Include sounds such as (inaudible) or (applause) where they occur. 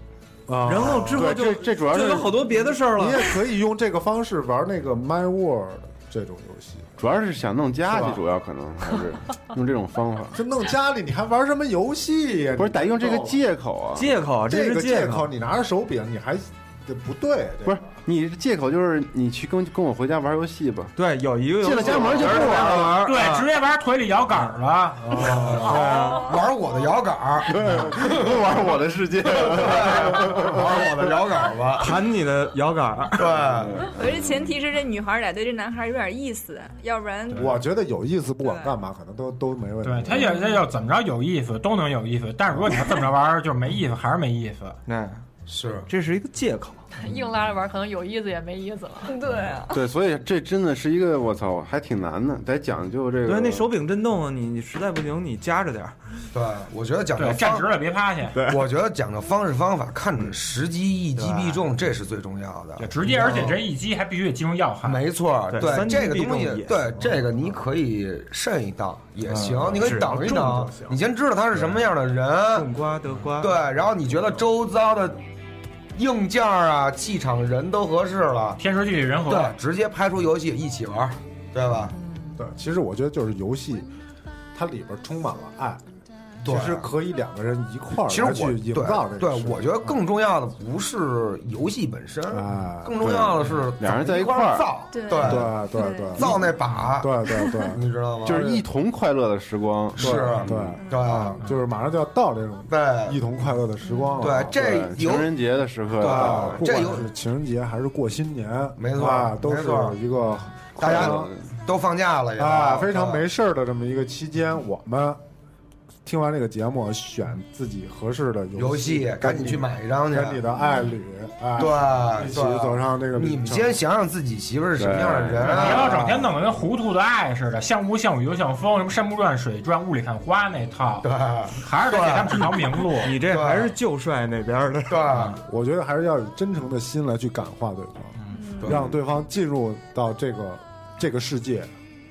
啊然后之后就就有好多别的事儿了。你也可以用这个方式玩那个 My World 这种游戏。主要是想弄是家去吧，主要可能还是用这种方法。这弄家里你还玩什么游戏呀、不是得用这个借口啊借口这这是个借借口口，你拿着手柄，你还这不对，这不是你借口就是你去跟跟我回家玩游戏吧？对，有一个进了家门就不玩了，啊啊对，直接玩腿里摇杆了。哦玩我的摇杆儿，玩 (laughs) 我的世界，玩我的摇杆儿吧，弹 (laughs) 你呃的摇杆儿。对，我觉得前提是这女孩得对这男孩有点意思，要不然我觉得有意思，不管干嘛，可能都都没问题。对他要他要怎么着有意思都能有意思，但是如果你要这么着玩儿，就是没意思，还是没意思。那是这是一个借口。 (laughs) 硬拉着玩，可能有意思也没意思了。对啊，对，所以这真的是一个我操，还挺难的，得讲究这个。对，那手柄震动，你你实在不行，你夹着点儿。对，我觉得讲究对，站直了别趴下。我觉得讲究方式方法，看准时机，一击必中，这是最重要的。直接，而且这一击还必须得击中要害。没错，对对三击这个必东中西也，对这个你可以慎一道也行，嗯你可以只要挡一中挡就行，你先知道他是什么样的人，种瓜得瓜。对，然后你觉得周遭的硬件啊、气场、人都合适了，天时地利人和。对，直接拍出游戏一起玩，对吧？对，其实我觉得就是游戏，它里边充满了爱，对其实可以两个人一块儿其实我来去营造这对个事对，情。我觉得更重要的不是游戏本身，啊，更重要的是两人在一一块块儿儿造，对对对对造那把，对对对， (laughs) 你知道吗？就是一同快乐的时光，是对对啊，就是马上就要到这种对一同快乐的时光了。对这对有情人节的时刻对啊，不这管有是情人节还是过新年，没错啊都没是错哎一个大家非常都放假了也啊，非常没事儿的这么一个期间，我们听完这个节目，选自己合适的游戏戏，，赶紧去买一张去。跟你的爱侣啊，对，一起对走上这个旅程你们先想想自己媳妇儿是什么样的人啊，你要整天弄得跟糊涂的爱似的，像雾像雨又像风，什么山不转水转，雾里看花那套，对还是得给他们指条明路。你这还是旧帅那边的。对我觉得还是要以真诚的心来去感化对方，嗯对嗯让对方进入到这个这个世界。